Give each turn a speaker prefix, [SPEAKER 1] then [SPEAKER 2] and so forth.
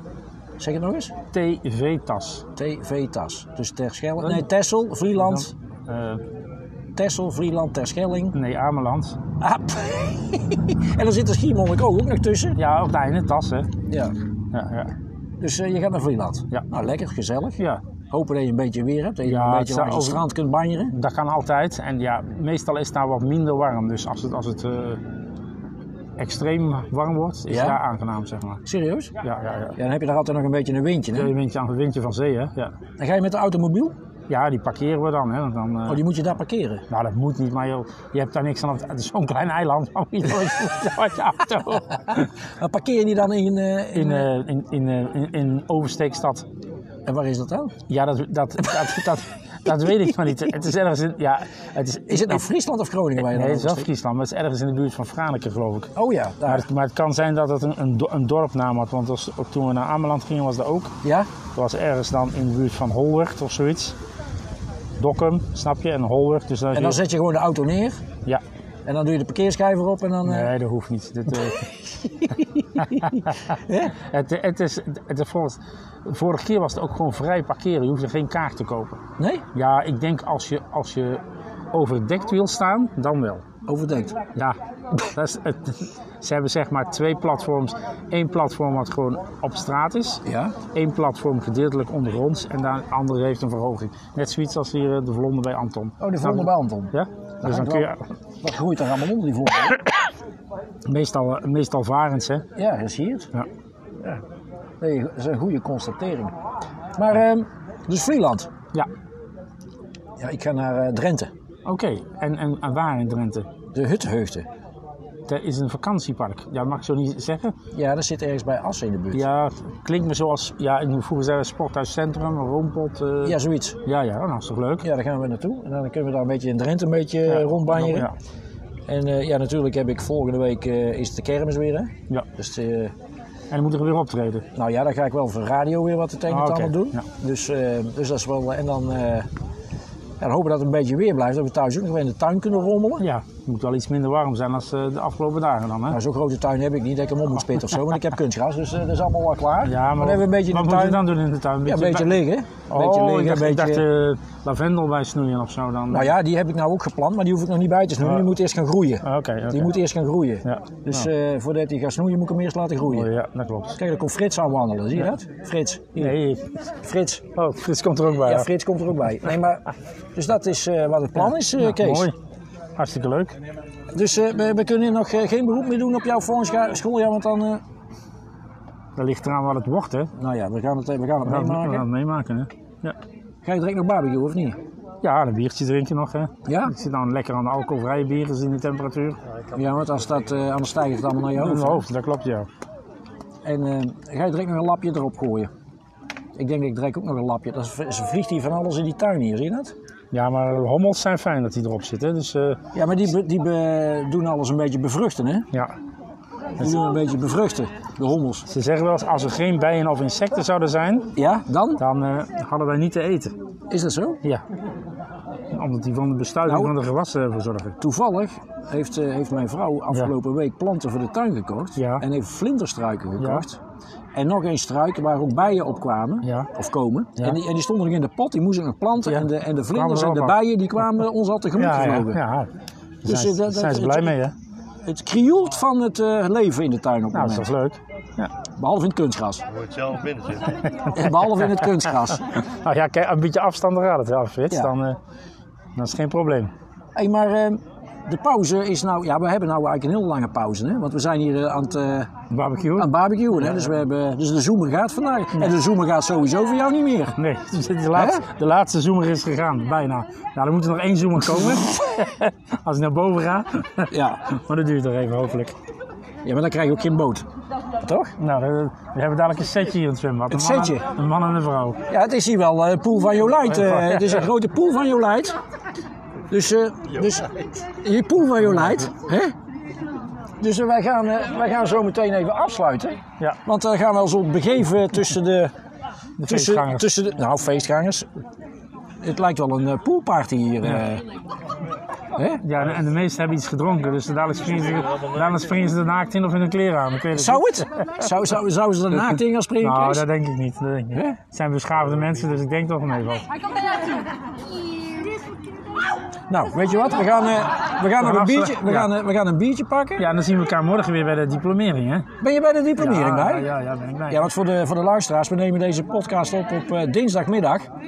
[SPEAKER 1] zeg het nog eens.
[SPEAKER 2] TV-tas.
[SPEAKER 1] TV-tas. Dus Terschelling. Nee, Texel, Vlieland.
[SPEAKER 2] Eh,
[SPEAKER 1] Texel, Vlieland, Terschelling.
[SPEAKER 2] nee, Ameland.
[SPEAKER 1] Ap. en dan zit de Schiermonnik ook nog tussen.
[SPEAKER 2] Ja, op het einde, tas hè.
[SPEAKER 1] Ja.
[SPEAKER 2] Ja, ja.
[SPEAKER 1] Dus eh, je gaat naar Vlieland.
[SPEAKER 2] Ja.
[SPEAKER 1] Nou, lekker, gezellig.
[SPEAKER 2] ja,
[SPEAKER 1] Hopen dat je een beetje weer hebt. Dat je
[SPEAKER 2] Ja,
[SPEAKER 1] een
[SPEAKER 2] het
[SPEAKER 1] beetje
[SPEAKER 2] zou
[SPEAKER 1] langs het
[SPEAKER 2] over-
[SPEAKER 1] strand kunt banjeren.
[SPEAKER 2] dat kan altijd. En ja, meestal is het daar wat minder warm. Dus als het, als het eh, extreem warm wordt, is
[SPEAKER 1] Ja?
[SPEAKER 2] het daar aangenaam, zeg maar.
[SPEAKER 1] Serieus?
[SPEAKER 2] Ja, ja, ja.
[SPEAKER 1] Ja, dan heb je daar altijd nog een beetje een windje.
[SPEAKER 2] Ja,
[SPEAKER 1] Hè?
[SPEAKER 2] je windje aan het windje van zee, hè? Ja,
[SPEAKER 1] Dan ga je met de automobiel.
[SPEAKER 2] ja die parkeren we dan, hè? want dan eh,
[SPEAKER 1] Oh, die moet je daar parkeren.
[SPEAKER 2] Nou, dat moet niet, maar joh, je hebt daar niks aan. Het is zo'n klein eiland. maar je moet met je auto.
[SPEAKER 1] Maar parkeer je die dan in... eh,
[SPEAKER 2] In, eh, in, in, eh, in, in Oversteekstad
[SPEAKER 1] En waar is dat dan?
[SPEAKER 2] Ja, dat, dat, dat, dat, dat weet ik maar niet. Het is ergens in. Ja, het is,
[SPEAKER 1] Is het nou Friesland of Groningen waar je
[SPEAKER 2] Nee,
[SPEAKER 1] dan
[SPEAKER 2] het is wel
[SPEAKER 1] over steekt?
[SPEAKER 2] Friesland, maar het is ergens in de buurt van Franeker, geloof ik.
[SPEAKER 1] Oh ja,
[SPEAKER 2] Maar
[SPEAKER 1] daar.
[SPEAKER 2] het, maar het kan zijn dat het een, een, do- een dorpnaam had, want als, ook toen we naar Ameland gingen was dat ook.
[SPEAKER 1] Ja?
[SPEAKER 2] Dat was ergens dan in de buurt van Holwert of zoiets. Dokkum, snap je? En Holwert. Dus dan
[SPEAKER 1] En dan zet je gewoon de auto neer.
[SPEAKER 2] Ja,
[SPEAKER 1] En dan doe je de parkeerschijver op en dan... eh,
[SPEAKER 2] nee, dat hoeft niet. Dit, eh, het, het is, het is volgens, vorige keer was het ook gewoon vrij parkeren. Je hoefde geen kaart te kopen.
[SPEAKER 1] eh, Nee?
[SPEAKER 2] Ja, ik denk als je, als je overdekt wil staan, dan wel.
[SPEAKER 1] Overdenkt.
[SPEAKER 2] Ja, dat is het. ze hebben zeg maar twee platforms. Eén platform wat gewoon op straat is.
[SPEAKER 1] Ja?
[SPEAKER 2] Eén platform gedeeltelijk ondergronds en dan de andere heeft een verhoging. Net zoiets als hier eh, de Vlonder bij Anton.
[SPEAKER 1] Oh, de volgende bij Anton.
[SPEAKER 2] Ja? Dus dan kun je
[SPEAKER 1] Wat groeit er allemaal onder die volgende?
[SPEAKER 2] meestal, eh, meestal varens, hè?
[SPEAKER 1] Ja, dat zie je het.
[SPEAKER 2] Ja.
[SPEAKER 1] Ja. Nee, dat is een goede constatering. Maar, ehm, dus Vlieland.
[SPEAKER 2] Ja.
[SPEAKER 1] Ja, ik ga naar eh, Drenthe.
[SPEAKER 2] Oké, en, en, en waar in Drenthe?
[SPEAKER 1] De Huttenheugden.
[SPEAKER 2] Er is een vakantiepark. Ja, mag ik zo niet zeggen.
[SPEAKER 1] Ja, dat zit ergens bij Assen in de buurt.
[SPEAKER 2] Ja, klinkt me zoals. Ja, ik moet vroeger zeggen sporthuiscentrum, Roompot. eh,
[SPEAKER 1] Ja, zoiets.
[SPEAKER 2] ja, ja, nou, is toch leuk?
[SPEAKER 1] Ja, daar gaan we naartoe. En dan kunnen we daar een beetje in Drenthe een beetje eh,
[SPEAKER 2] Ja.
[SPEAKER 1] rondbanjeren.
[SPEAKER 2] Ja.
[SPEAKER 1] En eh, ja, natuurlijk heb ik volgende week eh, is het de kermis weer. Hè?
[SPEAKER 2] Ja.
[SPEAKER 1] Dus eh,
[SPEAKER 2] En dan moet er weer optreden.
[SPEAKER 1] nou ja, dan ga ik wel voor radio weer wat het een en
[SPEAKER 2] Ah,
[SPEAKER 1] het
[SPEAKER 2] oké.
[SPEAKER 1] ander doen.
[SPEAKER 2] Ja.
[SPEAKER 1] Dus, eh, dus dat is wel. En dan, eh, ja, dan hopen we dat het een beetje weer blijft. Dat we thuis ook nog in de tuin kunnen rommelen.
[SPEAKER 2] Ja, Het moet wel iets minder warm zijn als eh, de afgelopen dagen dan, hè?
[SPEAKER 1] Nou, zo'n grote tuin heb ik niet, dat ik hem op moet spitten of zo, want ik heb kunstgras, dus eh, dat is allemaal wel klaar.
[SPEAKER 2] Ja, maar
[SPEAKER 1] dan hebben we een beetje
[SPEAKER 2] wat
[SPEAKER 1] de
[SPEAKER 2] moet
[SPEAKER 1] tuin.
[SPEAKER 2] je dan doen in de tuin?
[SPEAKER 1] ja, een beetje liggen. Een beetje
[SPEAKER 2] Oh, ik
[SPEAKER 1] liggen,
[SPEAKER 2] dacht,
[SPEAKER 1] een
[SPEAKER 2] ik dacht
[SPEAKER 1] beetje...
[SPEAKER 2] eh, lavendel bij snoeien of zo dan.
[SPEAKER 1] Nou ja, die heb ik nou ook geplant, maar die hoef ik nog niet bij te snoeien. Die moet eerst gaan groeien.
[SPEAKER 2] Ah, Oké, oké.
[SPEAKER 1] Die moet eerst gaan groeien.
[SPEAKER 2] Ja.
[SPEAKER 1] Dus
[SPEAKER 2] Ja.
[SPEAKER 1] eh, voordat hij gaat snoeien, moet ik hem eerst laten groeien.
[SPEAKER 2] Oh, Ja, dat klopt.
[SPEAKER 1] Kijk, daar komt Frits aan wandelen, zie je dat? Frits. Hier.
[SPEAKER 2] Nee,
[SPEAKER 1] Frits.
[SPEAKER 2] oh, Frits komt er ook bij.
[SPEAKER 1] Ja,
[SPEAKER 2] hè?
[SPEAKER 1] Frits komt er ook bij. Nee, maar, dus dat is eh, wat het plan is, eh,
[SPEAKER 2] Ja,
[SPEAKER 1] Kees.
[SPEAKER 2] Nou, Mooi. Hartstikke leuk.
[SPEAKER 1] Dus eh, we, we kunnen nog eh, geen beroep meer doen op jouw volgend scha- schooljaar, want dan... eh,
[SPEAKER 2] Dat ligt eraan wat het wordt, hè. We
[SPEAKER 1] nou ja, we gaan het, we gaan het
[SPEAKER 2] gaan het- we gaan
[SPEAKER 1] meemaken.
[SPEAKER 2] het meemaken, hè. Ja.
[SPEAKER 1] Ga je direct nog barbecue, of niet?
[SPEAKER 2] Ja, een biertje drinken nog, hè.
[SPEAKER 1] Ja?
[SPEAKER 2] Ik zit nou lekker aan de alcoholvrije bieren in de temperatuur.
[SPEAKER 1] Ja, want als dat, eh, anders stijgt het allemaal naar je
[SPEAKER 2] In
[SPEAKER 1] hoofd.
[SPEAKER 2] mijn hoofd, dat klopt, ja.
[SPEAKER 1] En eh, ga je direct nog een lapje erop gooien. Ik denk dat ik direct ook nog een lapje... Dat is, is- vliegt hier van alles in die tuin hier, zie je dat?
[SPEAKER 2] Ja, maar hommels zijn fijn dat die erop zitten, dus eh,
[SPEAKER 1] Ja, maar die, be- die be- doen alles een beetje bevruchten, hè?
[SPEAKER 2] ja.
[SPEAKER 1] Die doen een beetje bevruchten, de hommels.
[SPEAKER 2] Ze zeggen wel eens, als er geen bijen of insecten zouden zijn,
[SPEAKER 1] Ja, dan?
[SPEAKER 2] dan eh, hadden wij niet te eten.
[SPEAKER 1] Is dat zo?
[SPEAKER 2] Ja. Omdat die van de bestuiving
[SPEAKER 1] Nou.
[SPEAKER 2] van de gewassen verzorgen.
[SPEAKER 1] Toevallig heeft, eh, heeft mijn vrouw afgelopen week planten voor de tuin gekocht.
[SPEAKER 2] Ja.
[SPEAKER 1] En heeft vlinderstruiken gekocht. En nog eens struiken waar ook bijen op kwamen.
[SPEAKER 2] Ja.
[SPEAKER 1] Of komen.
[SPEAKER 2] Ja.
[SPEAKER 1] En, die, en die stonden nog in de pot, die moesten nog planten.
[SPEAKER 2] Ja.
[SPEAKER 1] En, de, en de
[SPEAKER 2] Kwamen
[SPEAKER 1] vlinders
[SPEAKER 2] er
[SPEAKER 1] en de
[SPEAKER 2] ook af.
[SPEAKER 1] bijen die kwamen ons al tegemoet
[SPEAKER 2] ja.
[SPEAKER 1] gevlogen.
[SPEAKER 2] ja. Daar
[SPEAKER 1] Dus,
[SPEAKER 2] zijn,
[SPEAKER 1] eh, dat-
[SPEAKER 2] zijn ze
[SPEAKER 1] dat-
[SPEAKER 2] blij mee, hè?
[SPEAKER 1] Het krioelt van het eh, leven in de tuin op het
[SPEAKER 2] Nou, dat
[SPEAKER 1] moment.
[SPEAKER 2] is toch leuk? Ja.
[SPEAKER 1] Behalve in het kunstgras.
[SPEAKER 3] Wordt zelf binnen zitten.
[SPEAKER 1] Behalve in het kunstgras.
[SPEAKER 2] Nou ja, kijk, een beetje afstand dan gaat het wel, Frits.
[SPEAKER 1] Ja.
[SPEAKER 2] Dan, eh, dan is het geen probleem.
[SPEAKER 1] Hey, maar eh, de pauze is nou... Ja, we hebben nou eigenlijk een heel lange pauze. Hè? Want we zijn hier eh, aan het... eh,
[SPEAKER 2] Barbecue?
[SPEAKER 1] aan barbecuen, hè? Dus, we hebben, dus de zoomer gaat vandaag. En de zoomer gaat sowieso voor jou niet meer.
[SPEAKER 2] Nee, de laatste, de laatste zoomer is gegaan, bijna. Nou, er moet er nog één zoomer komen. Als ik naar boven ga.
[SPEAKER 1] Ja.
[SPEAKER 2] Maar dat duurt nog even, hopelijk.
[SPEAKER 1] Ja, maar dan krijg je ook geen boot. Toch?
[SPEAKER 2] Nou, eh, we hebben dadelijk een setje hier in het zwembad.
[SPEAKER 1] Het
[SPEAKER 2] een man
[SPEAKER 1] setje?
[SPEAKER 2] en- een man en een vrouw.
[SPEAKER 1] Ja, het is hier wel eh, een pool van Jolijt. eh het is een grote pool van Jolijt. Dus, eh dus je pool van Jolijt. Hè? Dus eh, wij, gaan, eh, wij gaan zo meteen even afsluiten.
[SPEAKER 2] Ja.
[SPEAKER 1] Want dan gaan we ons op begeven tussen de...
[SPEAKER 2] De
[SPEAKER 1] Tussen,
[SPEAKER 2] feestgangers.
[SPEAKER 1] tussen de nou, feestgangers. Het lijkt wel een eh, poolparty hier. eh. Hè?
[SPEAKER 2] Ja, en- en de meesten hebben iets gedronken, dus dadelijk springen ze, dadelijk springen ze er naakt in of in hun kleren aan. Ik weet het
[SPEAKER 1] Zou
[SPEAKER 2] niet.
[SPEAKER 1] het? Zou, zou, zou ze er naakt in gaan springen?
[SPEAKER 2] Nou,
[SPEAKER 1] Kees?
[SPEAKER 2] dat denk ik niet. Dat denk ik niet.
[SPEAKER 1] Hè?
[SPEAKER 2] Het zijn beschaafde mensen, dus ik denk toch mee wat.
[SPEAKER 4] Hij komt eruit. Au!
[SPEAKER 1] Nou, weet je wat? We gaan, eh, we gaan nog een biertje, we
[SPEAKER 2] Ja.
[SPEAKER 1] gaan, eh, we gaan een biertje pakken.
[SPEAKER 2] Ja, en dan zien we elkaar morgen weer bij de diplomering, hè?
[SPEAKER 1] Ben je bij de diplomering
[SPEAKER 2] ja,
[SPEAKER 1] bij?
[SPEAKER 2] ja, ja, ben ik bij.
[SPEAKER 1] Ja, want voor de, voor de luisteraars, we nemen deze podcast op op eh, dinsdagmiddag.